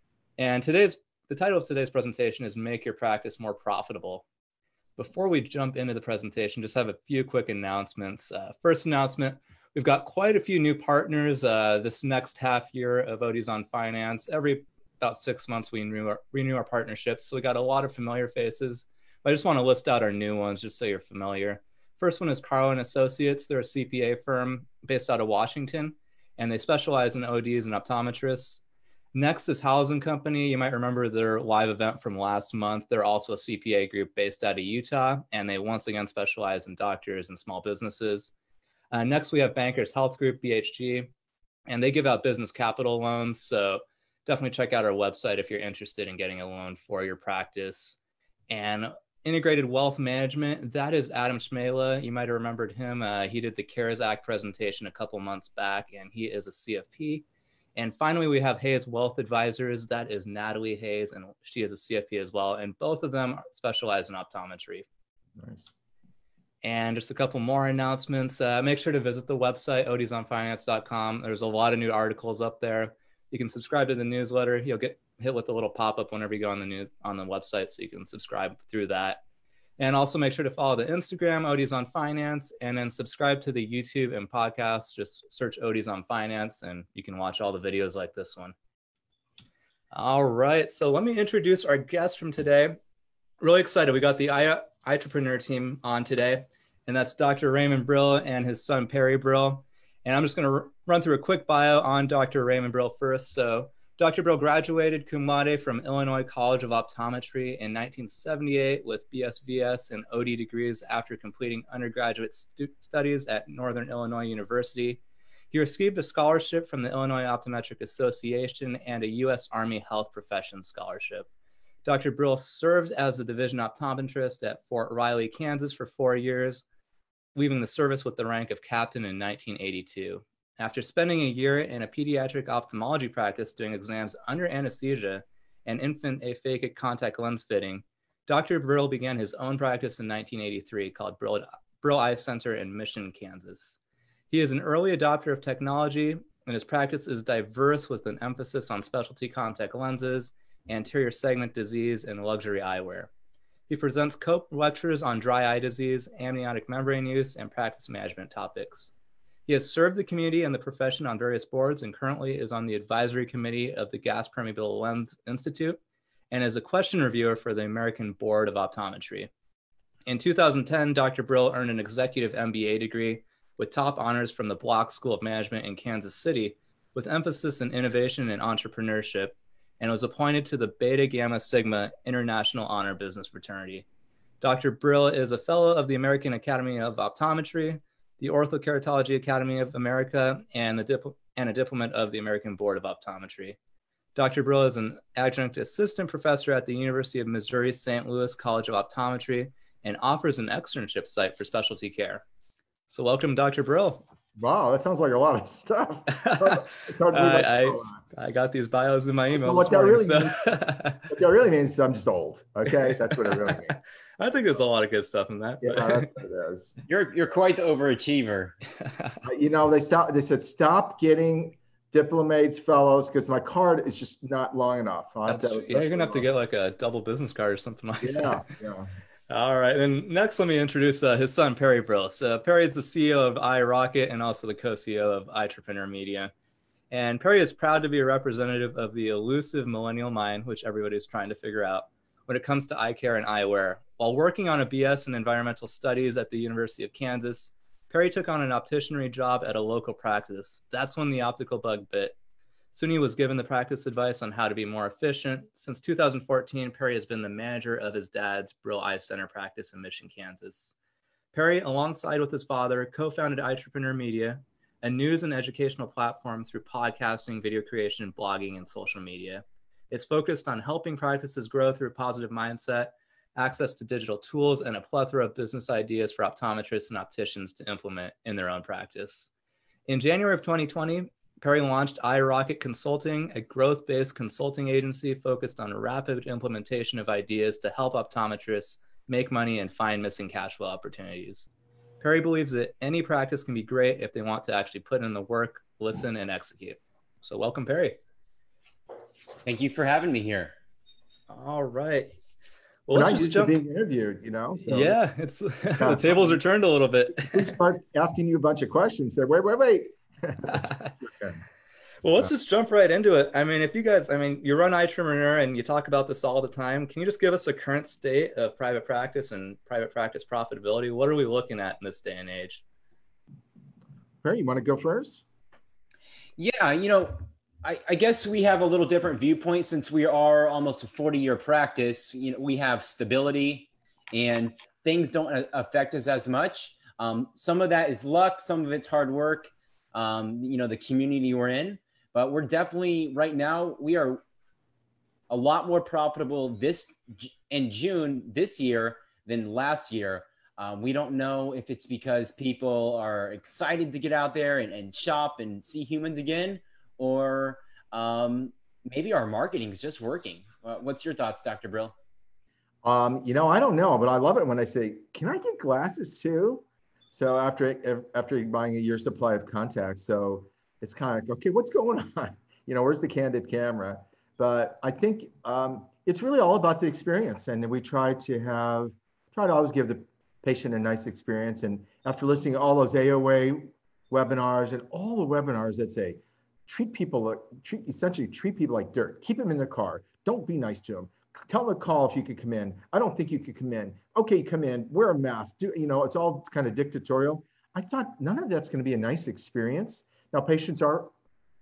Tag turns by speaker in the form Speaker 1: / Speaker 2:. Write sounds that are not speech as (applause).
Speaker 1: And today's the title of today's presentation is Make Your Practice More Profitable. Before we jump into the presentation, just have a few quick announcements. Uh, first announcement, we've got quite a few new partners uh, this next half year of ODs on Finance. Every about six months, we renew our, renew our partnerships. So we got a lot of familiar faces I just want to list out our new ones just so you're familiar. First one is Carlin Associates. They're a CPA firm based out of Washington, and they specialize in ODs and optometrists. Next is Housing Company. You might remember their live event from last month. They're also a CPA group based out of Utah, and they once again specialize in doctors and small businesses. Uh, next, we have Bankers Health Group, BHG, and they give out business capital loans. So definitely check out our website if you're interested in getting a loan for your practice. And integrated wealth management that is adam Schmela. you might have remembered him. Uh, he did the cares act presentation a couple months back and he is a cfp and finally we have hayes wealth advisors. That is natalie hayes and she is a cfp as well. And both of them specialize in optometry.
Speaker 2: Nice.
Speaker 1: And just a couple more announcements. Uh, make sure to visit the website odsonfinance.com there's a lot of new articles up there. You can subscribe to the newsletter. You'll get hit with a little pop up whenever you go on the news on the website, so you can subscribe through that. And also make sure to follow the Instagram ODs on Finance, and then subscribe to the YouTube and podcast. Just search ODs on Finance, and you can watch all the videos like this one. All right, so let me introduce our guest from today. Really excited. We got the I- entrepreneur team on today, and that's Dr. Raymond Brill and his son Perry Brill. And I'm just going to r- run through a quick bio on Dr. Raymond Brill first. So Dr. Brill graduated cum laude from Illinois College of Optometry in 1978 with BSVS and OD degrees after completing undergraduate stu- studies at Northern Illinois University. He received a scholarship from the Illinois Optometric Association and a U.S. Army Health Professions Scholarship. Dr. Brill served as a division optometrist at Fort Riley, Kansas for four years, leaving the service with the rank of captain in 1982. After spending a year in a pediatric ophthalmology practice doing exams under anesthesia and infant aphakic contact lens fitting, Dr. Brill began his own practice in 1983 called Brill, Brill Eye Center in Mission, Kansas. He is an early adopter of technology, and his practice is diverse with an emphasis on specialty contact lenses, anterior segment disease, and luxury eyewear. He presents COPE lectures on dry eye disease, amniotic membrane use, and practice management topics. He has served the community and the profession on various boards and currently is on the advisory committee of the Gas Permeable Lens Institute and is a question reviewer for the American Board of Optometry. In 2010, Dr. Brill earned an executive MBA degree with top honors from the Bloch School of Management in Kansas City, with emphasis in innovation and entrepreneurship, and was appointed to the Beta Gamma Sigma International Honor Business Fraternity. Dr. Brill is a fellow of the American Academy of Optometry, the Orthokeratology Academy of America, and, the dipl- and a diplomat of the American Board of Optometry. Dr. Brill is an adjunct assistant professor at the University of Missouri St. Louis College of Optometry and offers an externship site for specialty care. So, welcome, Dr. Brill.
Speaker 2: Wow, that sounds like a lot of stuff. (laughs)
Speaker 1: I, I, I, got these bios in my email.
Speaker 2: So what, that really so. means, what that really means is I'm just old. Okay, that's what it really means. (laughs)
Speaker 1: I think there's a lot of good stuff in that.
Speaker 2: Yeah, that's (laughs) what it is.
Speaker 3: You're you're quite the overachiever. (laughs)
Speaker 2: you know, they stopped. They said stop getting diplomats, fellows, because my card is just not long enough.
Speaker 1: To, yeah, you're gonna have to get like a double business card or something like
Speaker 2: yeah,
Speaker 1: that.
Speaker 2: Yeah, yeah. (laughs)
Speaker 1: All right, and next let me introduce uh, his son Perry Brill. So Perry is the CEO of iRocket and also the co-CEO of Eyetrepreneur Media. And Perry is proud to be a representative of the elusive millennial mind, which everybody's trying to figure out when it comes to eye care and eyewear. While working on a BS in environmental studies at the University of Kansas, Perry took on an opticianry job at a local practice. That's when the optical bug bit. He was given the practice advice on how to be more efficient. Since 2014, Perry has been the manager of his dad's Brill Eye Center practice in Mission, Kansas. Perry, alongside with his father, co-founded Eyetrepreneur Media, a news and educational platform through podcasting, video creation, blogging, and social media. It's focused on helping practices grow through a positive mindset, access to digital tools, and a plethora of business ideas for optometrists and opticians to implement in their own practice. In January of 2020, Perry launched iRocket Consulting, a growth based consulting agency focused on rapid implementation of ideas to help optometrists make money, and find missing cash flow opportunities. Perry believes that any practice can be great if they want to actually put in the work, listen, and execute. So, welcome, Perry.
Speaker 3: Thank you for having me here.
Speaker 1: All right.
Speaker 2: Well, let's just jump. being interviewed, you know.
Speaker 1: So yeah, it's (laughs) the tables are turned a little bit. (laughs)
Speaker 2: we start asking you a bunch of questions. Said, wait, wait, wait. (laughs)
Speaker 1: well, let's just jump right into it. I mean, if you guys, I mean, you run Eyetrepreneur and you talk about this all the time. Can you just give us a current state of private practice and private practice profitability? What are we looking at in this day and age?
Speaker 2: Perry, you want to go first?
Speaker 3: Yeah, you know, I, I, guess we have a little different viewpoint since we are almost a 40 year practice. You know, we have stability and things don't affect us as much. Um, some of that is luck, some of it's hard work, um, you know, the community we're in. But we're definitely right now, we are a lot more profitable this in June this year than last year. Um, we don't know if it's because people are excited to get out there and, and shop and see humans again, or um, maybe our marketing is just working. Uh, what's your thoughts, Dr. Brill?
Speaker 2: Um, you know, I don't know, but I love it when I say, "Can I get glasses too?" So after after buying a year supply of contacts, so it's kind of like, okay, what's going (laughs) on? You know, where's the candid camera? But I think um, it's really all about the experience, and we try to have try to always give the patient a nice experience. And after listening to all those AOA webinars and all the webinars that say treat people like treat essentially treat people like dirt. Keep them in the car. Don't be nice to them. Tell them to call if you could come in. I don't think you could come in. Okay, come in. Wear a mask. Do you know? It's all kind of dictatorial. I thought none of that's going to be a nice experience. Now patients are